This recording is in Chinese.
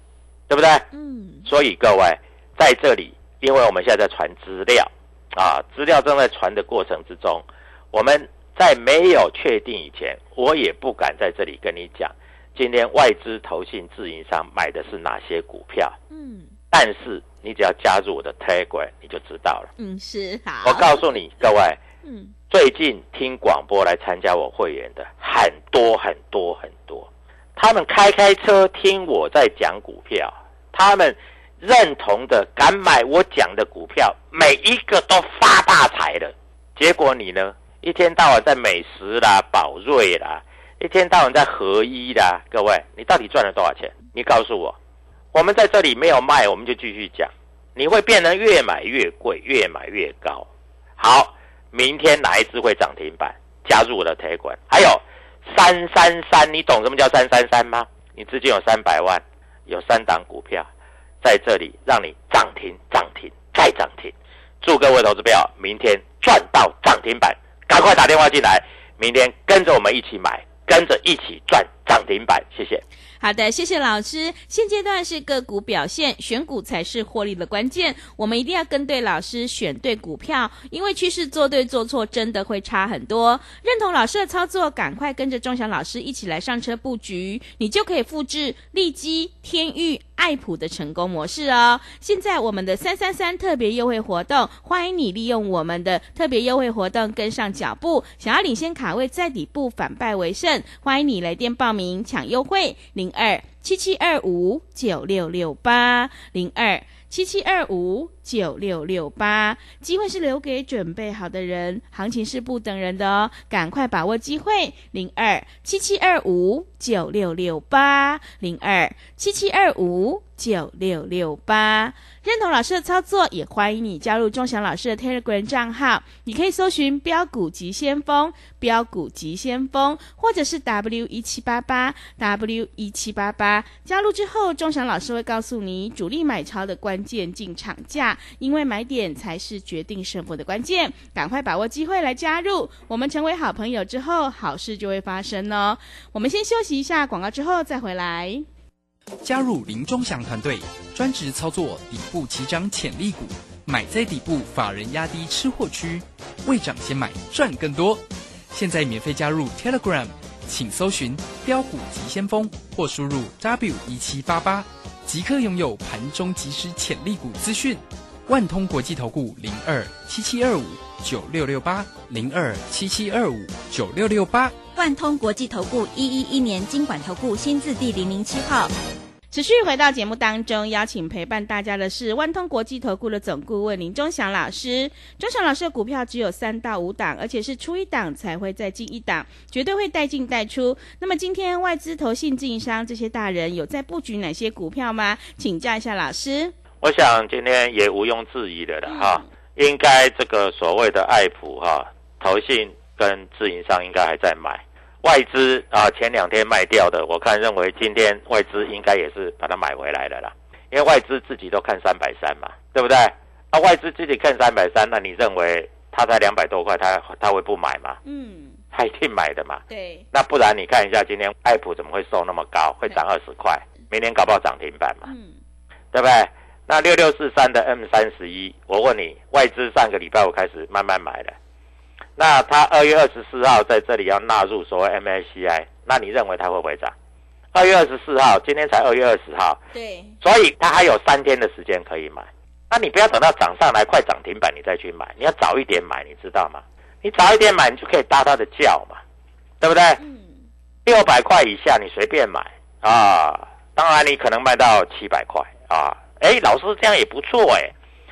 对不对？嗯，所以各位在这里，因为我们现在在传资料啊，资料正在传的过程之中，我们在没有确定以前，我也不敢在这里跟你讲，今天外资、投信、自营商买的是哪些股票。嗯，但是你只要加入我的 Telegram，你就知道了。嗯，是好，我告诉你，各位，嗯，最近听广播来参加我会员的很多很多很多，他们开开车听我在讲股票，他们认同的敢买我讲的股票，每一个都发大财了。结果你呢，一天到晚在美食啦、宝瑞啦，一天到晚在合一啦，各位，你到底赚了多少钱？你告诉我，我们在这里没有卖，我们就继续讲，你会变得越买越贵，越买越高。好，明天哪一只会涨停板？加入我的推管。还有三三三，你懂什么叫三三三吗？你资金有三百万，有三档股票在这里，让你涨停、涨停再涨停。祝各位投资票明天赚到涨停板，赶快打电话进来，明天跟着我们一起买，跟着一起赚涨停板。谢谢。好的，谢谢老师。现阶段是个股表现，选股才是获利的关键。我们一定要跟对老师，选对股票，因为趋势做对做错真的会差很多。认同老师的操作，赶快跟着钟祥老师一起来上车布局，你就可以复制利基、天域、爱普的成功模式哦。现在我们的三三三特别优惠活动，欢迎你利用我们的特别优惠活动跟上脚步。想要领先卡位在底部，反败为胜，欢迎你来电报报名抢优惠零二七七二五九六六八零二七七二五九六六八，机会是留给准备好的人，行情是不等人的哦，赶快把握机会零二七七二五九六六八零二七七二五九六六八。认同老师的操作，也欢迎你加入钟祥老师的 Telegram 账号。你可以搜寻“标股急先锋”、“标股急先锋”，或者是 W 一七八八 W 一七八八。加入之后，钟祥老师会告诉你主力买超的关键进场价，因为买点才是决定胜负的关键。赶快把握机会来加入，我们成为好朋友之后，好事就会发生哦。我们先休息一下广告，之后再回来。加入林忠祥团队，专职操作底部起涨潜力股，买在底部，法人压低吃货区，未涨先买赚更多。现在免费加入 Telegram，请搜寻标股急先锋或输入 W 一七八八，即刻拥有盘中即时潜力股资讯。万通国际投顾零二七七二五九六六八零二七七二五九六六八。万通国际投顾一一一年经管投顾新字第零零七号。持续回到节目当中，邀请陪伴大家的是万通国际投顾的总顾问林忠祥老师。忠祥老师的股票只有三到五档，而且是出一档才会再进一档，绝对会带进带出。那么今天外资、投信、自营商这些大人有在布局哪些股票吗？请教一下老师。我想今天也毋庸置疑的了哈，应该这个所谓的爱普哈，投信跟自营商应该还在买。外资啊，前两天卖掉的，我看认为今天外资应该也是把它买回来了啦，因为外资自己都看三百三嘛，对不对？啊，外资自己看三百三，那你认为它才两百多块，它它会不买吗？嗯，它一定买的嘛。对。那不然你看一下今天爱普怎么会收那么高，会涨二十块，明天搞不好涨停板嘛？嗯，对不对？那六六四三的 M 三十一，我问你，外资上个礼拜我开始慢慢买的。那他二月二十四号在这里要纳入所谓 MSCI，那你认为它会不会涨？二月二十四号，今天才二月二十号，对，所以它还有三天的时间可以买。那你不要等到涨上来快涨停板你再去买，你要早一点买，你知道吗？你早一点买，你就可以搭它的轿嘛，对不对？嗯。六百块以下你随便买啊，当然你可能卖到七百块啊。哎，老师这样也不错哎，